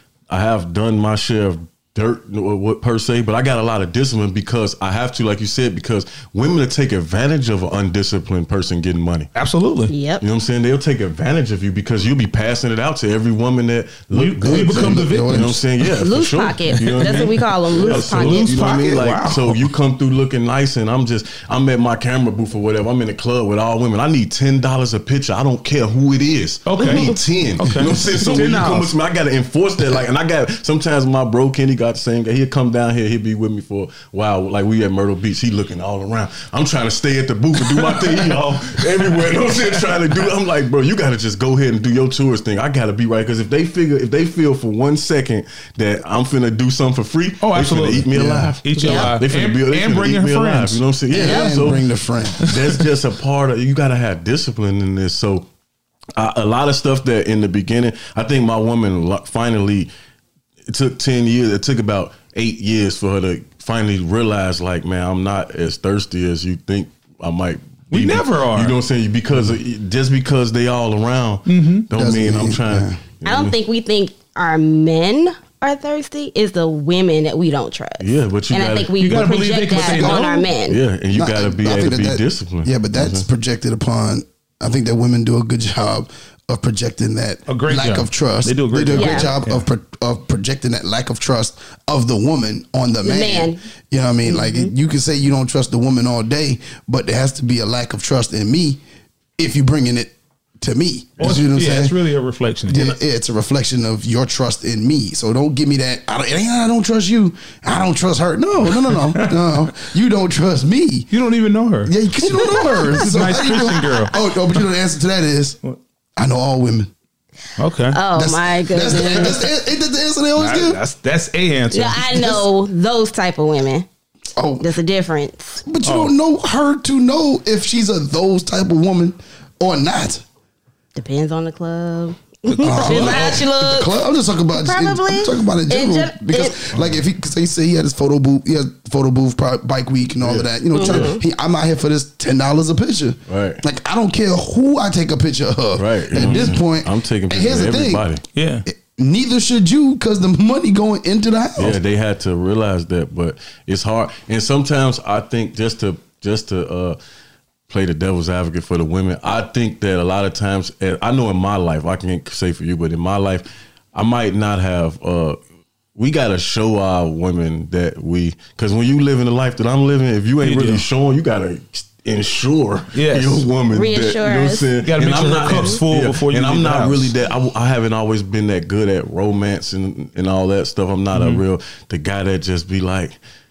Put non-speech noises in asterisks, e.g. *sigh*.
I have done my share of dirt uh, what per se, but I got a lot of discipline because I have to, like you said, because women will take advantage of an undisciplined person getting money. Absolutely. Yep. You know what I'm saying? They'll take advantage of you because you'll be passing it out to every woman that look You- good. you become the victim. You know what I'm saying? Yeah, for Loose sure. pocket. You know That's I what we call them. Loose Yeah, so pocket. You know what I mean? Like, Wow. so you come through looking nice, and I'm just, I'm at my camera booth or whatever. I'm in the club with all women. I need ten dollars a picture. I don't care who it is. Okay. I need ten. Okay. You know what I'm saying? So when you come $10. with me, I gotta enforce that. Like, and I got sometimes my bro Kenny got the same guy. He'll come down here. He'll be with me for a while. Like we at Myrtle Beach. He looking all around. I'm trying to stay at the booth and do my thing. He *laughs* all everywhere. You know I'm saying? Trying to do. I'm like, bro, you gotta just go ahead and do your tourist thing. I gotta be right because if they figure, if they feel for one second that I'm finna do something for free, Oh, they finna absolutely. eat me Yeah. alive. Eat you Yeah. alive. They finna and, be, they and finna bring eat your me alive. You know what I'm saying? Yeah. So bring the friend. *laughs* that's just a part of you got to have discipline in this so a lot of stuff that in the beginning i think my woman finally it took 10 years it took about eight years for her to finally realize like man i'm not as thirsty as you think i might We be. never are. you know what i'm saying because just because they all around mm-hmm. don't Doesn't mean i'm trying yeah. you know I don't think we think our men are thirsty. It's the women that we don't trust. Yeah, but you and I gotta- think we you gotta would believe they project that on no. our men. yeah and you No, got to be able to that be that- disciplined Yeah, but that's mm-hmm. projected upon. I think that women do a good job of projecting that A great lack job. of trust. They do a great they do a job. great Yeah. of pro- of projecting that lack of trust of the woman on the man. man. You know what I mean? Like Mm-hmm. you can say you don't trust the woman all day, but there has to be a lack of trust in me if you're bringing it to me. Or it's- you know what I'm yeah, saying? it's really a reflection. Yeah, it's a reflection of your trust in me. So don't give me that. I don't, I don't trust you. I don't trust her. No, no, no, no, *laughs* no. You don't trust me. You don't even know her. Yeah, because you don't know her. This is a nice how you Christian girl. Oh, oh, but you know the answer to that is I know all women. Okay. Oh my That's the, goodness. that's the, ain't that the answer they always That- give? that's that's a answer. Yeah, I know those type of women. Oh, There's a difference. but you Oh. don't know her to know if she's a those type of woman or not. Depends on the club. Depends on how she The looks. club, I'm just talking about. Probably. I'm talking about in In general gen- because, like, if he, cause he said he had his photo booth, he has photo booth, bike week, and all of that. You know, Mm-hmm. to, he, I'm out here for this ten dollars a picture. Right. Like, I don't care who I take a picture of. Right. You know At this point, I'm taking and pictures here's of the thing, everybody. yeah. Neither should you, because the money going into the house. Yeah, they had to realize that, but it's hard. And sometimes I think just to just to uh, play the devil's advocate for the women, I think that a lot of times, and I know in my life, I can't say for you, but in my life, I might not have. Uh, we gotta show our women that we, because when you live in the life that I'm living, if you ain't You really do. showing, you gotta ensure Yes. your woman. that, you know what I'm saying? You gotta And make I'm sure her cup's full before you And I'm not house. really that. I, I haven't always been that good at romance and, and all that stuff. I'm not Mm-hmm. a real the guy that just be like,